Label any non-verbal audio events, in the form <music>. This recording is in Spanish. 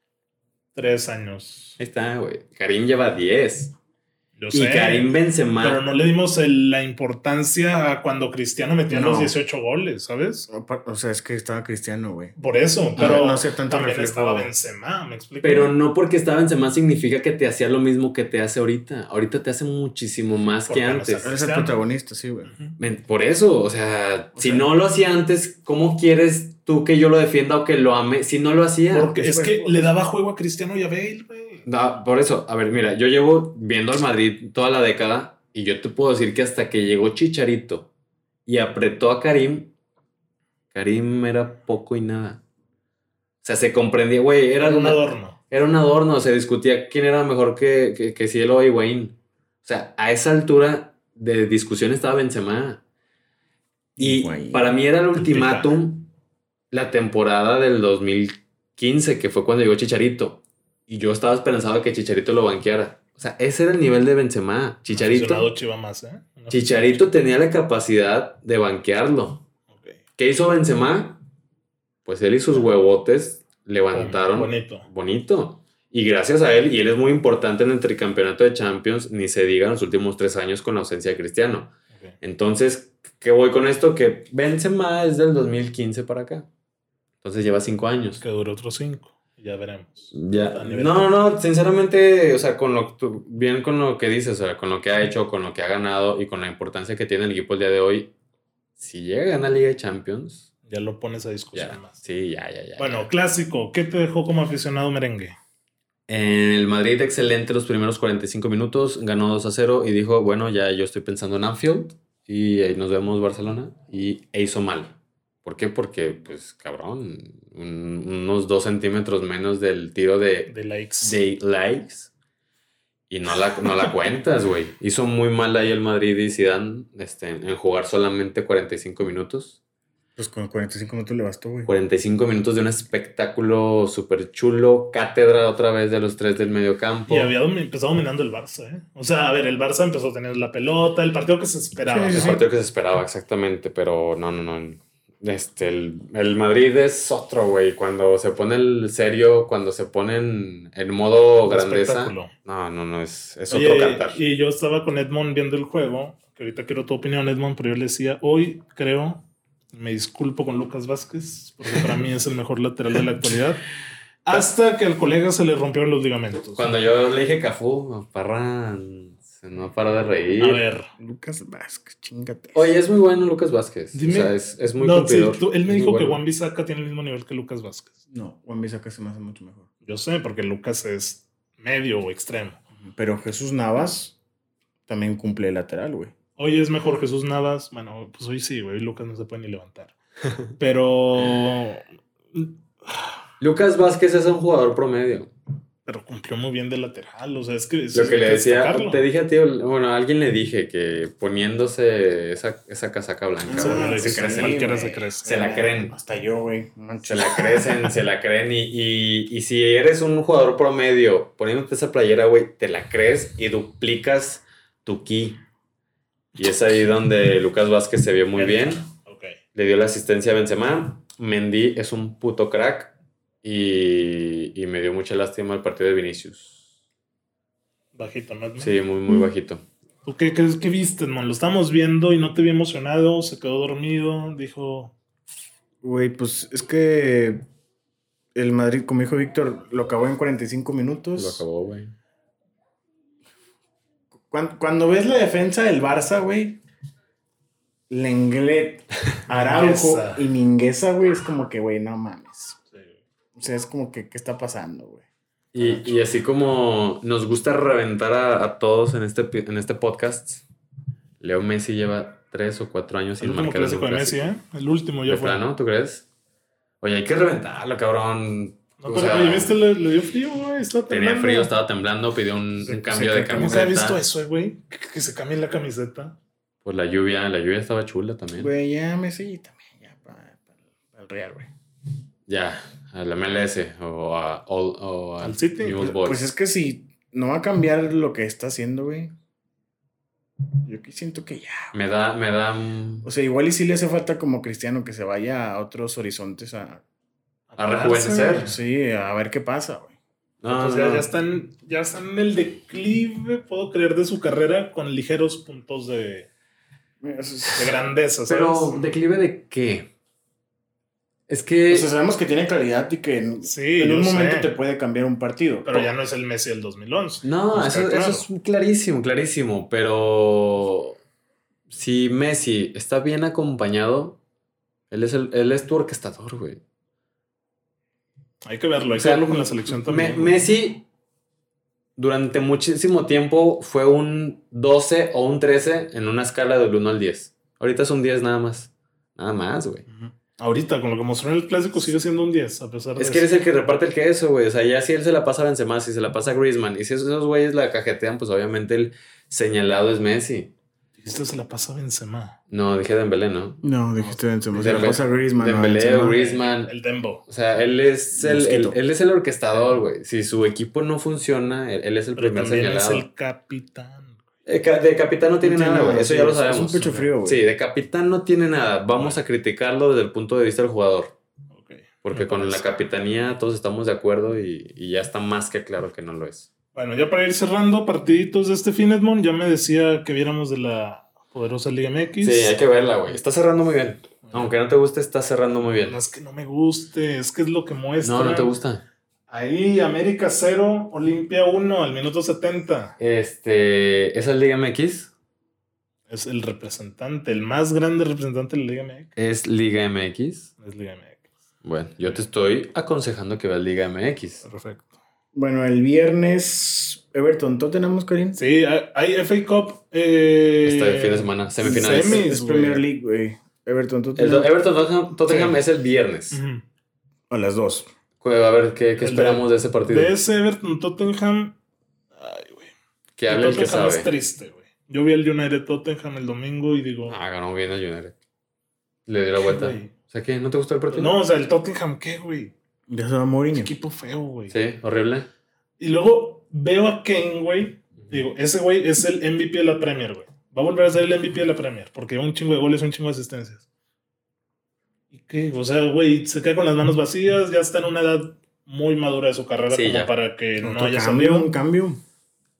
Tres años. Ahí está, güey. Karim lleva 10. Yo Y sé, Karim Benzema. pero no le dimos el- la importancia a cuando Cristiano metía No. los 18 goles, ¿sabes? O sea, es que estaba Cristiano, güey. Por eso, Ah, pero no hacía tanto también reflejo. estaba Benzema, ¿me explico? Pero no porque estaba Benzema significa que te hacía lo mismo que te hace ahorita. Ahorita te hace muchísimo más Porque que no antes. sabe. Eres el Cristiano. protagonista, sí, güey. Ujú. Men, Por eso, o sea, O si sea- no lo hacía antes, ¿cómo quieres tú que yo lo defienda o que lo ame? Si no lo hacía. Porque es Después, que por- le daba juego a Cristiano y a Bale, güey. Da- por eso, a ver, mira, yo llevo viendo al Madrid toda la década y yo te puedo decir que hasta que llegó Chicharito y apretó a Karim, Karim era poco y nada. O sea, se comprendía, güey, era, Era un una- adorno. era un adorno, se discutía quién era mejor que, que, que Cielo o Higuaín. O sea, a esa altura de discusión estaba Benzema. Y Higuaín. para mí era el ultimátum la temporada del 2015, que fue cuando llegó Chicharito. Y yo estaba esperanzado de que Chicharito lo banqueara. O sea, ese era el nivel de Benzema. Aficionado Chicharito, Chiva más, ¿eh? Un Chicharito tenía la capacidad de banquearlo. aficionado. Ok. ¿Qué hizo Benzema? Pues él y sus huevotes levantaron Bonito. bonito. Y gracias a él, y él es muy importante en el tricampeonato de Champions, ni se diga en los últimos tres años con la ausencia de Cristiano. Ok. Entonces, ¿qué voy con esto? Que Benzema es del 2015 para acá. Entonces lleva cinco años. Que duró otros cinco. Ya veremos. Ya. A nivel- No, no, sinceramente, o sea, con lo que tú- bien con lo que dices, o sea, con lo que ha hecho, con lo que ha ganado y con la importancia que tiene el equipo el día de hoy, si llega a ganar Liga de Champions, Ya lo pones a discusión ya, Pues más. sí, ya, ya, ya. Bueno, clásico. ¿Qué te dejó como aficionado merengue? El Madrid excelente los primeros 45 minutos, ganó 2 a 0 y dijo, bueno, ya yo estoy pensando en Anfield y ahí nos vemos Barcelona y e hizo mal. ¿Por qué? Porque, pues, cabrón, un- unos 2 centímetros menos del tiro de, De likes. de likes y no la, no la cuentas, güey. Hizo muy mal ahí el Madrid y Zidane este, en jugar solamente 45 minutos. Pues con 45 minutos le bastó, güey. 45 minutos de un espectáculo súper chulo, cátedra otra vez de los tres del medio campo. Y había domi- empezado dominando el Barça, ¿eh? O sea, a ver, el Barça empezó a tener la pelota, el partido que se esperaba. Sí, El sí, partido que se esperaba, exactamente, pero no, no, no. Este, el, el Madrid es otro, güey. Cuando se pone el serio, cuando se pone en, en modo grandeza. Espectáculo. No, no, no, es, es Oye, otro cantar. y yo estaba con Edmond viendo el juego, que ahorita quiero tu opinión, Edmond, pero yo le decía, hoy creo, me disculpo con Lucas Vázquez, porque para mí es el mejor lateral de la <laughs> actualidad, hasta que al colega se le rompieron los ligamentos. Cuando yo le dije Cafú, Parra se no para de reír. A ver, Lucas Vázquez, chingate. Oye, es muy bueno Lucas Vázquez. Dime- O sea, es, es muy no, sí, cumplidor. tú- él me Muy dijo que bueno. Juan Bisaca tiene el mismo nivel que Lucas Vázquez. No, Juan Bisaca se me hace mucho mejor. Yo sé, porque Lucas es medio o extremo. Pero Jesús Navas también cumple el lateral, güey. Hoy es mejor Jesús Navas. Bueno, pues hoy sí, güey. Lucas no se puede ni levantar. Pero. Lucas Vázquez es un jugador promedio. Pero cumplió muy bien de lateral. O sea, es que. Lo que le decía, destacarlo. te dije a ti, bueno, a alguien le dije que poniéndose esa, esa casaca blanca, Sí, bueno, se sí, crecen. cualquiera se güey. crece. Se la creen. Hasta yo, güey. Se la crecen, se la creen. Y, y- y si eres un jugador promedio, poniéndote esa playera, güey, te la crees y duplicas tu ki. Y es ahí donde Lucas Vázquez se vio muy bien. Ok. Le dio la asistencia a Benzema. Mendy es un puto crack. Y, y me dio mucha lástima el partido de Vinicius. Bajito, más. ¿no? Sí, muy, muy bajito. ¿Tú qué crees que viste, man? Lo estamos viendo y no te vi emocionado. Se quedó dormido. Dijo. Güey, pues es que el Madrid, como dijo Víctor, lo acabó en 45 minutos. Lo acabó, güey. Cuan- Cuando, ves la defensa del Barça, güey, Lenglet, Araujo Mingueza. y Mingueza, güey, es como que, güey, no mames. O sea, es como que, ¿qué está pasando, güey? Y, y así como nos gusta reventar a, a todos en este, pi- en este podcast, Leo Messi lleva tres o cuatro años El sin último marcar en un clásico de Messi, clásico. ¿eh? El último ya ¿De fue. plano, ¿Tú crees? Oye, hay que reventarlo, cabrón. No, O pero, sea, oye, ¿viste? Le, le dio frío, güey. Está Tenía temblando. frío, estaba temblando, pidió un, Se- un cambio se de te- ¿cómo Nunca camiseta. he visto eso, eh, güey. Que, que se cambie la camiseta. Pues la lluvia, la lluvia estaba chula también. Güey, ya Messi también, ya para el Real, güey. Ya, a la MLS o a All, o a Al City, Newell's Boys. Pues es que si no va a cambiar lo que está haciendo, güey. Yo que siento que ya. Me da, me da... mm, pues, O sea, igual y sí le hace falta como Cristiano que se vaya a otros horizontes a, A rejuvenecer. sí, a ver qué pasa, güey. No, Pues Ah, no, ya, no. ya están, ya están en el declive, puedo creer, de su carrera con ligeros puntos de, Mira, eso es- de grandeza. ¿sabes? Pero, ¿declive de qué? Es Pues, que. O sea, sabemos que tiene calidad y que en, Sí, en un yo momento sé. te puede cambiar un partido. pero ya no es el Messi del 2011. no, Está eso, claro. eso es clarísimo, clarísimo. Pero. Si Messi está bien acompañado, él es, el, él es tu orquestador, güey. Hay que verlo, hay O sea, que verlo con la selección Me- también. Messi durante muchísimo tiempo fue un 12 o un 13 en una escala del 1 al 10. Ahorita es un 10 nada más. Nada más, güey. Ujú. Ahorita, con lo que mostró en el clásico, sigue siendo un 10, a pesar de Es que eso. eres el que reparte el queso, güey. O sea, ya si él se la pasa a Benzema, si se la pasa a Griezmann, y si esos, esos güeyes la cajetean, pues obviamente el señalado es Messi. Dijiste, este se la pasa a Benzema. No, dije Dembélé, ¿no. No, dijiste Benzema. se la Dembélé- pasa Griezmann. Dembélé o Griezmann. El Dembo. O sea, él es el, Mosquito. el- él es el orquestador, güey. Si su equipo no funciona, él, él es el Pero primer también señalado. es el capitán. Eh, ca- De capitán no tiene No tiene nada, güey. nada, Eso sí, ya lo es- es un sabemos. pecho frío, güey. Sí, de capitán no tiene nada. Vamos a criticarlo desde el punto de vista del jugador. Ok. Porque Me con la parece. capitanía todos estamos de acuerdo y, y ya está más que claro que no lo es. Bueno, ya para ir cerrando, partiditos de este fin, Edmond, ya me decía que viéramos de la poderosa Liga MX. Sí, hay que verla, güey. Está cerrando muy bien. Aunque no te guste, está cerrando muy bien. No es que no me guste, es que es lo que muestra. No, no te gusta. Ahí, América 0, Olimpia 1, al minuto 70. Este, esa es Liga MX. Es el representante, el más grande representante de la Liga MX. Es Liga MX. Es Liga MX. Bueno, yo te estoy aconsejando que veas Liga MX. Perfecto. Bueno, el viernes, Everton, ¿Tottenham, Karim? Sí, hay hay FA Cup. eh, Este fin de semana, semifinales. semi. Es güey. Premier League, güey. Everton, El Tottenham. do- Everton Tottenham, Tottenham Sí. es el viernes. Ujú. O las dos. A ver, ¿qué, qué El de- esperamos de ese partido? De ese Everton Tottenham. Ay, güey. Que hable el que Tottenham sabe. es triste, güey. Yo vi al United Tottenham el domingo y digo. Ah, ganó bien el United. Le dio la vuelta. güey. O sea, ¿qué? ¿No te gustó el partido? No, o sea, el Tottenham, ¿qué, güey? Ya se va Mourinho. Equipo feo, güey. Sí, horrible. Y luego veo a Kane, güey. Digo, ese güey es el MVP de la Premier, güey. Va a volver a ser el MVP de la Premier porque un chingo de goles, un chingo de asistencias. ¿Y qué? O sea, güey, se queda con las manos vacías, ya está en una edad muy madura de su carrera Sí, como ya. para que no Otro haya cambio, salido. un cambio.